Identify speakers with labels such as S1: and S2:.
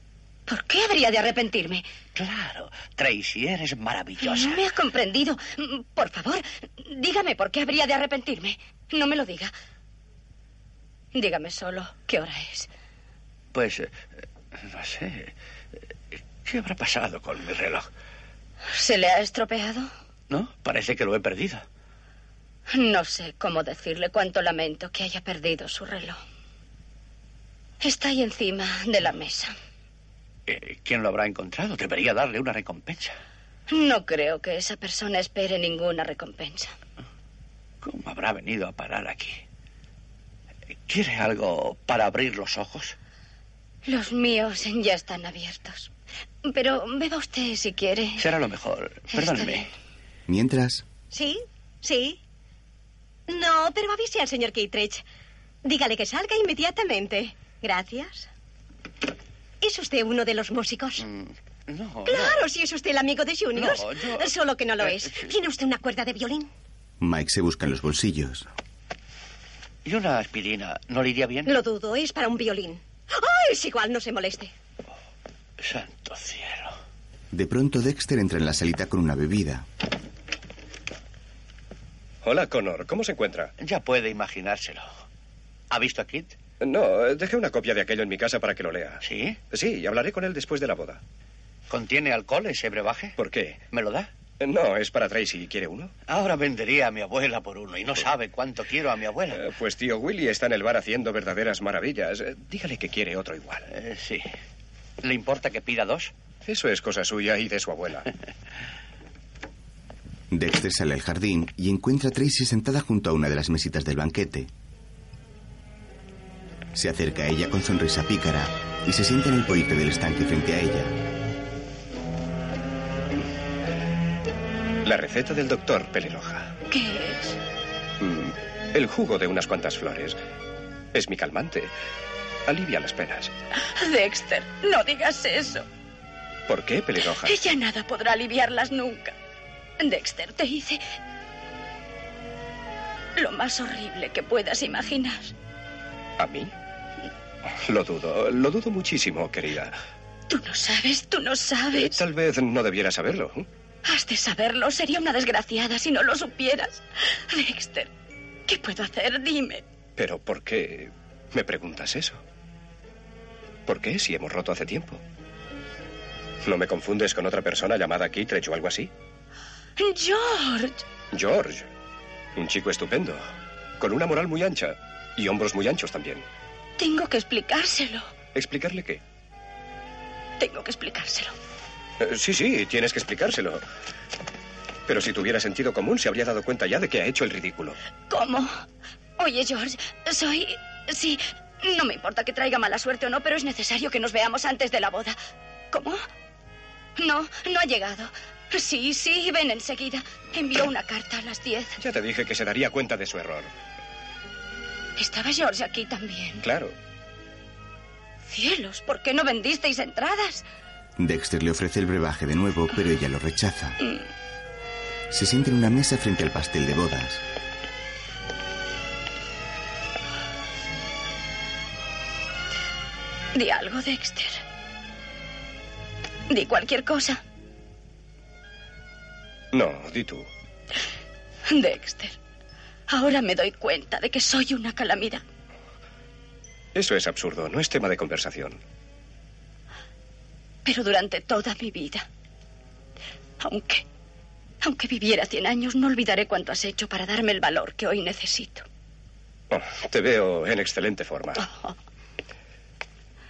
S1: ¿Por qué habría de arrepentirme?
S2: Claro, Tracy, eres maravillosa.
S1: No me ha comprendido. Por favor, dígame por qué habría de arrepentirme. No me lo diga. Dígame solo qué hora es.
S2: Pues, eh, no sé. ¿Qué habrá pasado con mi reloj?
S1: ¿Se le ha estropeado?
S2: ¿No? Parece que lo he perdido.
S1: No sé cómo decirle cuánto lamento que haya perdido su reloj. Está ahí encima de la mesa.
S2: Eh, ¿Quién lo habrá encontrado? Debería darle una recompensa.
S1: No creo que esa persona espere ninguna recompensa.
S2: ¿Cómo habrá venido a parar aquí? ¿Quiere algo para abrir los ojos?
S1: Los míos ya están abiertos. Pero beba usted si quiere.
S2: Será lo mejor.
S1: Está
S2: Perdóneme.
S1: bien.
S3: Mientras,
S4: ¿Sí? ¿Sí? No, pero avise al señor Kittredge. Dígale que salga inmediatamente. Gracias. ¿Es usted uno de los músicos?
S2: Mm, No.
S4: Claro, si es usted el amigo de Juniors.
S3: No, yo-
S4: Solo que no lo
S3: Eh,
S4: es. ¿Tiene usted una cuerda de violín?
S3: Mike se busca en los bolsillos.
S2: ¿Y una aspirina no le iría bien?
S4: Lo dudo, es para un violín. ¡Ay, es igual, no se moleste!
S2: Santo cielo.
S3: De pronto, Dexter entra en la salita con una bebida.
S5: Hola, Connor. ¿Cómo se encuentra?
S2: Ya puede imaginárselo. ¿Ha visto a Kit?
S5: No, eh, dejé una copia de aquello en mi casa para que lo lea.
S2: ¿Sí?
S5: Sí, y hablaré con él después de la boda.
S2: ¿Contiene alcohol ese brebaje?
S5: ¿Por qué? Eh,
S2: ¿Me lo da?
S5: No, es para Tracy. ¿Quiere uno?
S2: Ahora vendería a mi abuela por uno y no sabe cuánto quiero a mi abuela.
S5: Eh, Pues tío Willy está en el bar haciendo verdaderas maravillas. Eh, Dígale que quiere otro igual.
S2: Eh, sí. ¿Le importa que pida dos?
S5: Eso es cosa suya y de su abuela.
S3: Dexter sale al jardín y encuentra a Tracy sentada junto a una de las mesitas del banquete. Se acerca a ella con sonrisa pícara y se sienta en el poite del estanque frente a ella.
S5: La receta del doctor Peleloja.
S1: ¿Qué es?
S5: Mm, El jugo de unas cuantas flores. Es mi calmante. Alivia las penas.
S1: Este- Dexter, no digas eso.
S5: ¿Por qué, Peleloja?
S1: Ya nada podrá aliviarlas nunca. Dexter, te hice lo más horrible que puedas imaginar.
S5: ¿A mí? Lo dudo, lo dudo muchísimo, querida.
S1: Tú no sabes, tú no sabes.
S5: Tal vez no debiera saberlo.
S1: Has de saberlo. Sería una desgraciada si no lo supieras. Dexter, ¿qué puedo hacer? Dime.
S5: Pero ¿por qué me preguntas eso? ¿Por qué si hemos roto hace tiempo? ¿No me confundes con otra persona llamada Kittredge o algo así?
S1: George.
S5: George, un chico estupendo, con una moral muy ancha y hombros muy anchos también.
S1: Tengo que explicárselo.
S5: ¿Explicarle qué?
S1: Tengo que explicárselo.
S5: Eh, sí, sí, tienes que explicárselo. Pero si tuviera sentido común, se habría dado cuenta ya de que ha hecho el ridículo.
S1: ¿Cómo? Oye, George, soy... Sí, no me importa que traiga mala suerte o no, pero es necesario que nos veamos antes de la boda. ¿Cómo? No, no ha llegado. Sí, sí, ven enseguida. Envió una carta a las 10.
S5: Ya te dije que se daría cuenta de su error.
S1: Estaba George aquí también.
S5: Claro.
S1: Cielos, ¿por qué no vendisteis entradas?
S3: Dexter le ofrece el brebaje de nuevo, pero ella lo rechaza.
S1: Mm,
S3: Se sienta en una mesa frente al pastel de bodas.
S1: Di algo, Dexter. Di cualquier cosa.
S5: No, di tú.
S1: Dexter, ahora me doy cuenta de que soy una calamidad.
S5: Eso es absurdo, no es tema de conversación.
S1: Pero durante toda mi vida. Aunque. Aunque viviera 100 años, no olvidaré cuánto has hecho para darme el valor que hoy necesito.
S5: Oh, te veo en excelente forma.